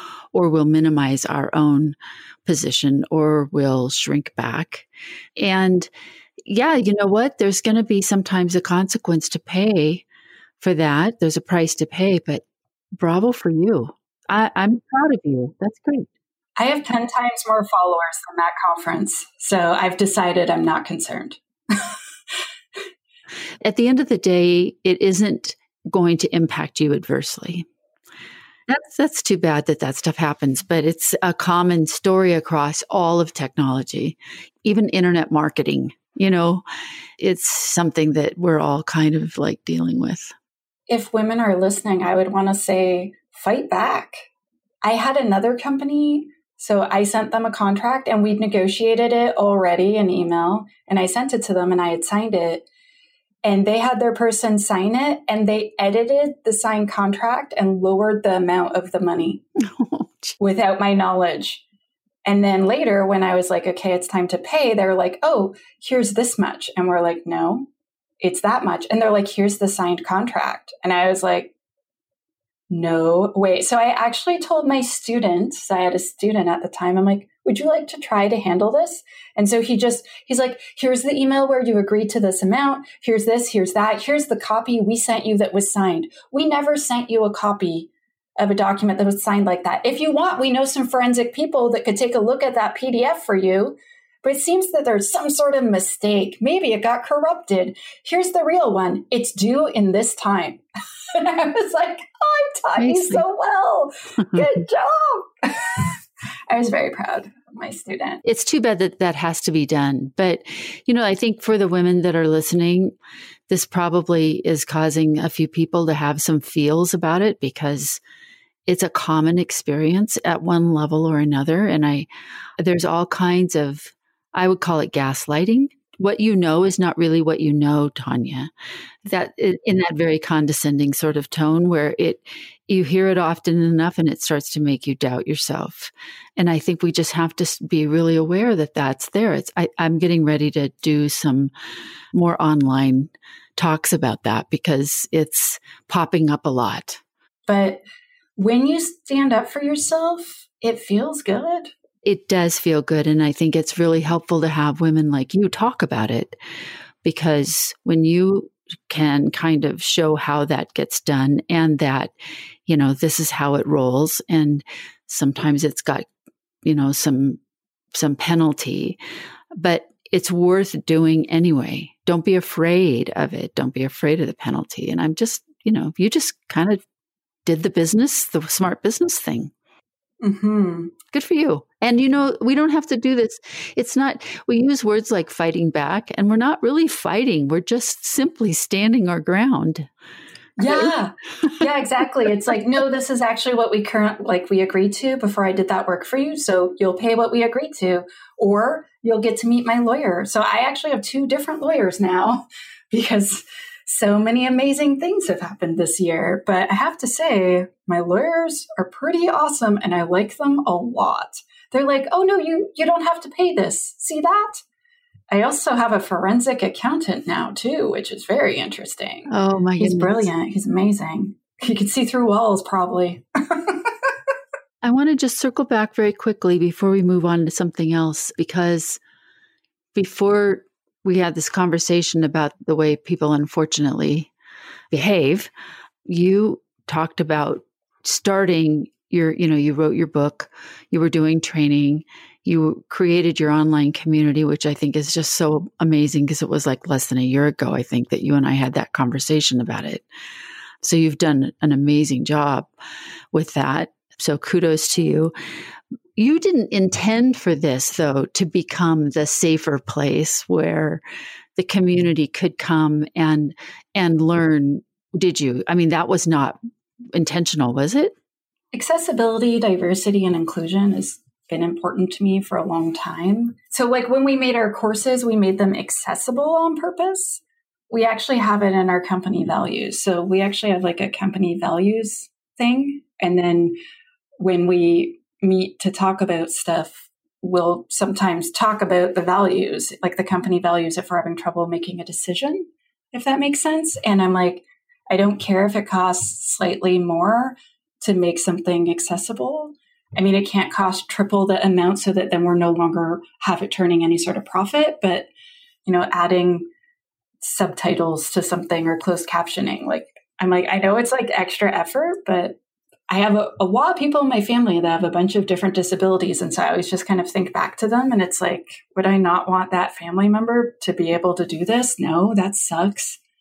or we'll minimize our own position or we'll shrink back and yeah, you know what? There's going to be sometimes a consequence to pay for that. There's a price to pay, but bravo for you. I, I'm proud of you. That's great. I have 10 times more followers than that conference. So I've decided I'm not concerned. At the end of the day, it isn't going to impact you adversely. That's that's too bad that that stuff happens, but it's a common story across all of technology, even internet marketing you know, it's something that we're all kind of like dealing with. If women are listening, I would want to say fight back. I had another company So I sent them a contract and we'd negotiated it already in email and I sent it to them and I had signed it. And they had their person sign it and they edited the signed contract and lowered the amount of the money without my knowledge. And then later, when I was like, okay, it's time to pay, they're like, oh, here's this much. And we're like, no, it's that much. And they're like, here's the signed contract. And I was like, no, wait. So I actually told my students, I had a student at the time, I'm like, would you like to try to handle this? And so he just, he's like, here's the email where you agreed to this amount. Here's this, here's that. Here's the copy we sent you that was signed. We never sent you a copy of a document that was signed like that. If you want, we know some forensic people that could take a look at that PDF for you. But it seems that there's some sort of mistake. Maybe it got corrupted. Here's the real one. It's due in this time. and I was like, oh, I'm talking so well. Good job. I was very proud of my student. It's too bad that that has to be done. But, you know, I think for the women that are listening, this probably is causing a few people to have some feels about it because it's a common experience at one level or another. And I, there's all kinds of, I would call it gaslighting what you know is not really what you know, Tanya. That in that very condescending sort of tone where it you hear it often enough and it starts to make you doubt yourself. And I think we just have to be really aware that that's there. It's I, I'm getting ready to do some more online talks about that because it's popping up a lot. But when you stand up for yourself, it feels good it does feel good. And I think it's really helpful to have women like you talk about it because when you can kind of show how that gets done and that, you know, this is how it rolls. And sometimes it's got, you know, some, some penalty, but it's worth doing anyway. Don't be afraid of it. Don't be afraid of the penalty. And I'm just, you know, you just kind of did the business, the smart business thing. Mm-hmm. Good for you. And you know, we don't have to do this. It's not, we use words like fighting back, and we're not really fighting. We're just simply standing our ground. Yeah. yeah, exactly. It's like, no, this is actually what we current like we agreed to before I did that work for you. So you'll pay what we agreed to, or you'll get to meet my lawyer. So I actually have two different lawyers now because so many amazing things have happened this year. But I have to say, my lawyers are pretty awesome and I like them a lot. They're like, oh no, you, you don't have to pay this. See that? I also have a forensic accountant now too, which is very interesting. Oh my He's goodness. brilliant. He's amazing. He can see through walls probably. I want to just circle back very quickly before we move on to something else because before we had this conversation about the way people unfortunately behave, you talked about starting your, you know, you wrote your book, you were doing training, you created your online community, which I think is just so amazing because it was like less than a year ago, I think, that you and I had that conversation about it. So you've done an amazing job with that. So kudos to you. You didn't intend for this, though, to become the safer place where the community could come and and learn. Did you? I mean, that was not intentional, was it? Accessibility, diversity, and inclusion has been important to me for a long time. So, like when we made our courses, we made them accessible on purpose. We actually have it in our company values. So, we actually have like a company values thing. And then when we meet to talk about stuff, we'll sometimes talk about the values, like the company values, if we're having trouble making a decision, if that makes sense. And I'm like, I don't care if it costs slightly more to make something accessible. I mean, it can't cost triple the amount so that then we're no longer have it turning any sort of profit, but you know, adding subtitles to something or closed captioning, like I'm like, I know it's like extra effort, but I have a, a, lot of people in my family that have a bunch of different disabilities. And so I always just kind of think back to them and it's like, would I not want that family member to be able to do this? No, that sucks.